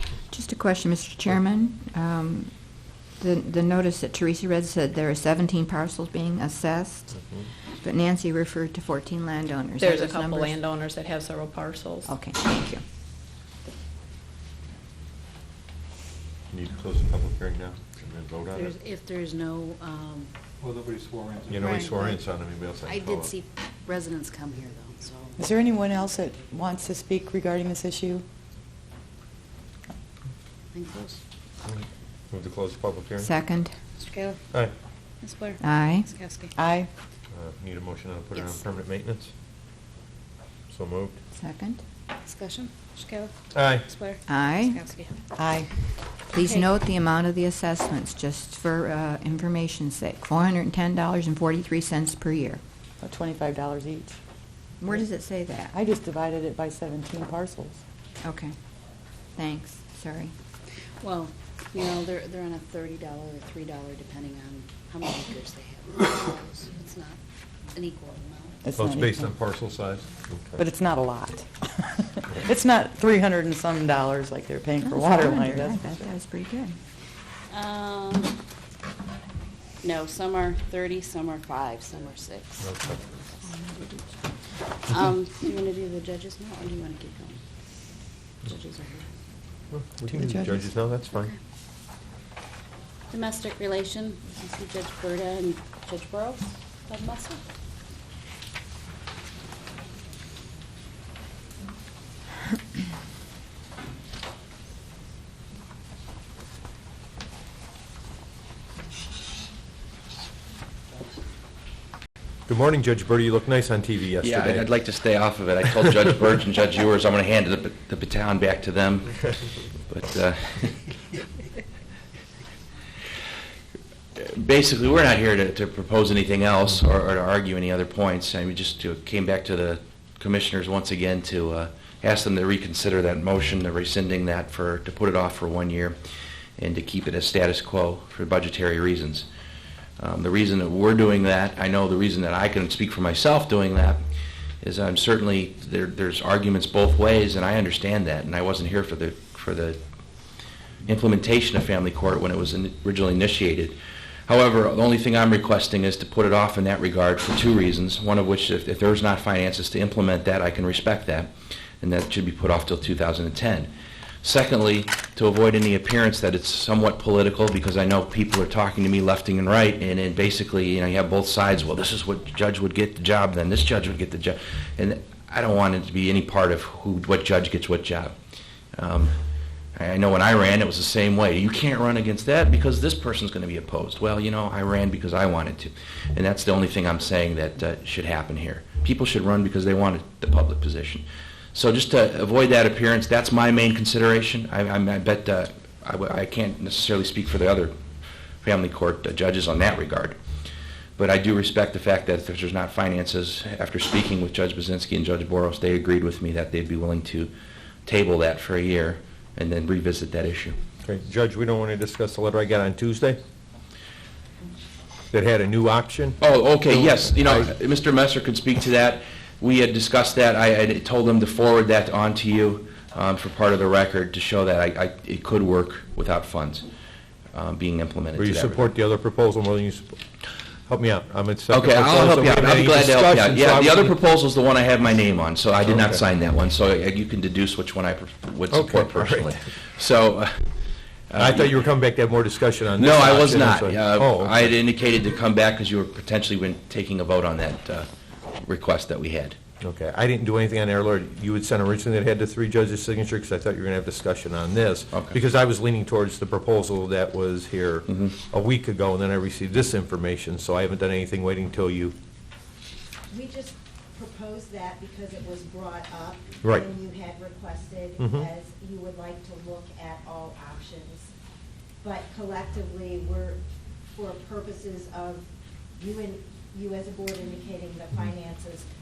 Just a question, Mr. Chairman. Um, The the notice that Teresa read said there are 17 parcels being assessed, but Nancy referred to 14 landowners. Are There's a those couple numbers- landowners that have several parcels. Okay, thank you. Need to close the public hearing now and then vote on There's- it? If there's no, um, Well, nobody swore in. You know, we Right. swore in, so anybody else I had to follow. did see residents come here though, so. Is there anyone else that wants to speak regarding this issue? I think those- Move to close the public hearing? Second? Mr. Kayla? Aye. Ms. Blair? Aye. Ms. Kowski? Aye. Uh, Need a motion on, put it on Yes. permanent maintenance? So moved. Second? Discussion? Mr. Kayla? Aye. Ms. Blair? Aye. Ms. Kowski? Aye. Please Okay. note the amount of the assessments, just for uh, information's sake, $410.43 per year. About twenty-five dollars each. Where does it say that? I just divided it by seventeen parcels. Okay, thanks, sorry. Well, you know, they're, they're on a thirty dollar or three dollar depending on how many acres they have. It's not an equal amount. It's So Oh, it's not based equal. on parcel size? But it's not a lot. It's not three hundred and some dollars like they're paying for Oh, water 400, line, I that's thought that was pretty good. Um, no, some are thirty, some are five, some are six. Okay. Um, do you want to do the judges now, or do you want to keep going? Judges are here. Well, We To can do the the judges. judges now, that's fine. Domestic relation, I see Judge Berta and Judge Burrows, Judge Musser. Good morning, Judge Birdie. You look nice on TV yesterday. Yeah, I'd- I'd like to stay off of it. I told Judge Burge and Judge Ewers I'm going to hand the bat- the baton back to them. But uh, basically, we're not here to to propose anything else or or to argue any other points. I mean, just to- came back to the commissioners once again to uh, ask them to reconsider that motion, to rescinding that for, to put it off for one year and to keep it as status quo for budgetary reasons. Um, The reason that we're doing that, I know the reason that I can speak for myself doing that, is I'm certainly, there, there's arguments both ways, and I understand that, and I wasn't here for the, for the implementation of family court when it was in- originally initiated. However, the only thing I'm requesting is to put it off in that regard for two reasons, one of which, if, if there's not finances to implement that, I can respect that, and that should be put off till 2010. Secondly, to avoid any appearance that it's somewhat political, because I know people are talking to me left and right, and then basically, you know, you have both sides, well, this is what judge would get the job, then this judge would get the job. And I don't want it to be any part of who, what judge gets what job. Um, I I know when I ran, it was the same way. You can't run against that because this person's going to be opposed. Well, you know, I ran because I wanted to. And that's the only thing I'm saying that uh, should happen here. People should run because they wanted the public position. So just to avoid that appearance, that's my main consideration. I, I'm- I bet, uh, I w- I can't necessarily speak for the other family court uh, judges on that regard. But I do respect the fact that if there's not finances, after speaking with Judge Buzinski and Judge Boros, they agreed with me that they'd be willing to table that for a year and then revisit that issue. Okay, Judge, we don't want to discuss the letter I got on Tuesday that had a new auction? Oh, okay, yes, you know, I- Mr. Messer could speak to that. We had discussed that, I had told them to forward that on to you um, for part of the record to show that I, I- it could work without funds um, being implemented. Or you to that support the other proposal more than you, sup- help me out, I'm at second Okay, I'll proposal. help you out. We haven't I'll be had glad any to help you out. discussion, so Yeah, I the other wouldn't- proposal's the one I have my name on, so I did not Okay. sign that one, so uh, you can deduce which one I pr- would Okay, support all right. personally. So, uh, I thought you were coming back to have more discussion on this. no, I was auction, not. so- Uh, Oh, I had okay. indicated to come back because you were potentially been taking a vote on that uh, request that we had. Okay, I didn't do anything on air, Lord. You had sent originally that had the three judges' signature, because I thought you were going to have discussion on this. Okay. Because I was leaning towards the proposal that was here Mhm. a week ago, and then I received this information, so I haven't done anything waiting till you. We just proposed that because it was brought up. Right. When you had requested, Mhm. as you would like to look at all options. But collectively, we're, for purposes of you and, you as a board indicating the finances,